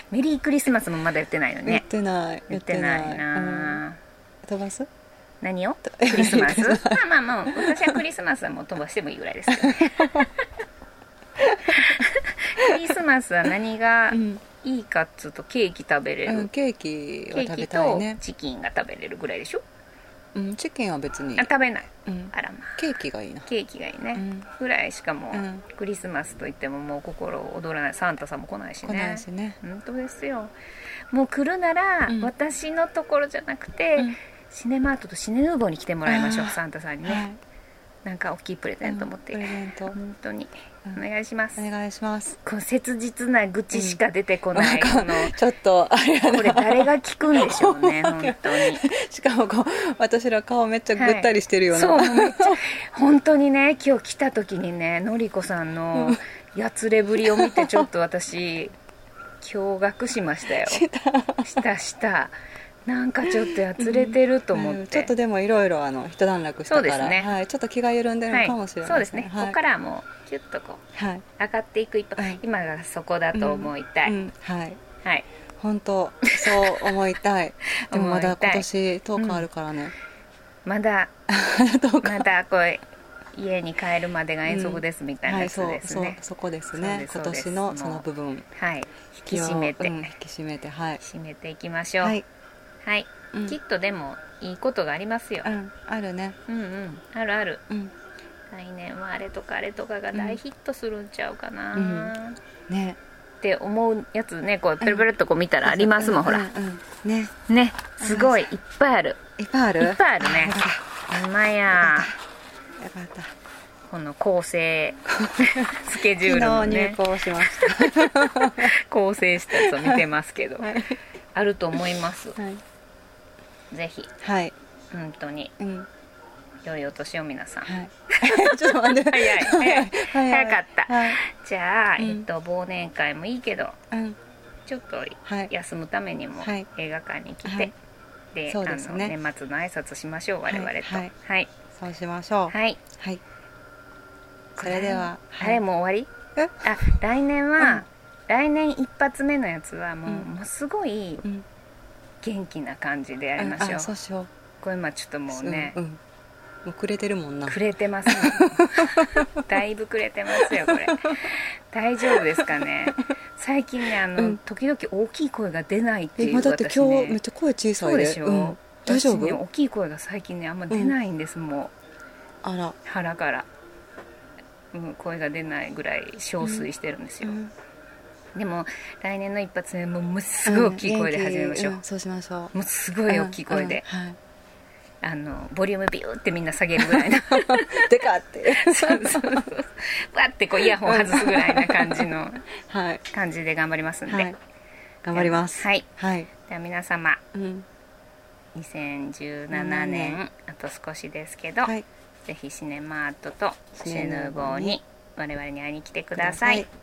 メリークリスマスもまだ言ってないの言っねてない。言ってないな、うん。飛ばす？何を？クリスマス？まあまあまあ私はクリスマスはもう飛ばしてもいいぐらいですけど。ねクリスマスは何がうんいいかっつうとケーキ食べれる、うんケーキは食べケーキとたいね、チキンが食べれるぐらいでしょ？うん、チキンは別に。あ、食べない。うん、あらまあ。ケーキがいいな。ケーキがいいね、うん。ぐらいしかもう、うん。クリスマスといってももう心躍らない。サンタさんも来ないしね。来ないしね。本当ですよ。もう来るなら、うん。私のところじゃなくて、うんシネマートとシネヌーボーに来てもらいましょうサンタさんにね、はい。なんか大きいプレゼント持って、うんプレゼント。本当に。うん。お願いします、お願いします。こう切実な愚痴しか出てこない、この。ちょっとあれやこれな誰が聞くんでしょうね 本当に。しかもこう私ら顔めっちゃぐったりしてるよな、はい。そうめっちゃ本当にね今日来た時にねのりこさんのやつれぶりを見てちょっと私驚愕しましたよ。したしたなんかちょっとやつれてると思って、うんちょっとでもいろいろあの一段落したから、ね。はい、ちょっと気が緩んでるのかもしれない。そうですね、はい。ここからはもうキュッとこうはい、上がっていく一歩、はい。今がそこだと思いたい、うん。はい。はい。本当そう思いたい。でもまだ今年10日あるからね、まだ 10日まだこれ家に帰るまでが遠足ですみたいなやつですね、そこですね。今年のその部分。はい。引き締めて、引き締めてはい。締めていきましょう。ははい、い、うん。きっとでもいいことがありますよ、うん。あるね。うんうん。あるある。うん。来年はあれとかあれとかが大ヒットするんちゃうかな、うん。ね。って思うやつねこうペルペルっとこう見たらありますもん、ほら。ね。ね。すごい。いっぱいある。いっぱいある？いっぱいあるね。ほんまや。よかった。ほこの構成 スケジュールも昨日入ね校しました。構成したやつを見てますけど、はい。あると思います。はい、ぜひ。はい。本当に。うん。良いお年を皆さん、はい。ちょっと待って。早い。早い。早かった。はい。じゃあ、うん。えっと、忘年会もいいけどうん。ちょっとはい。休むためにもはい。映画館に来て、はい。でね。あの年末の挨拶しましょう我々と。はい。はい。はい、そうしましょう。はい。はい。それではあれもう終わり？え？あ来年は、うん。来年一発目のやつはもう,、うん。もうすごいうん元気な感じでやりましょう、あそうしよう。これまあちょっともうね、うんうん。もうくれてるもんな。くれてますね。だいぶくれてますよこれ。大丈夫ですかね？最近ねあの、うん。時々大きい声が出ないっていうえまだって今日めっちゃ声小さい。でしょ、ん。大丈夫？私ね大きい声が最近ねあんま出ないんです、もう。あら。腹から、うん、声が出ないぐらい憔悴してるんですよ、うんでも来年の一発目もうもうすごい大きい声で始めましょう、ん元気。んそうしましょう。もうすごい大きい声で、うんうんはい。あのボリュームビューってみんな下げるぐらいの。でかって。そうそう。そうわってこうイヤホン外すぐらいな感じのはい。感じで頑張りますんで、はい。頑張ります。はい。はい。では皆様うん。2017年あと少しですけど、はい。ぜひシネマートとシシネヌーボーに我々に会いに来てください、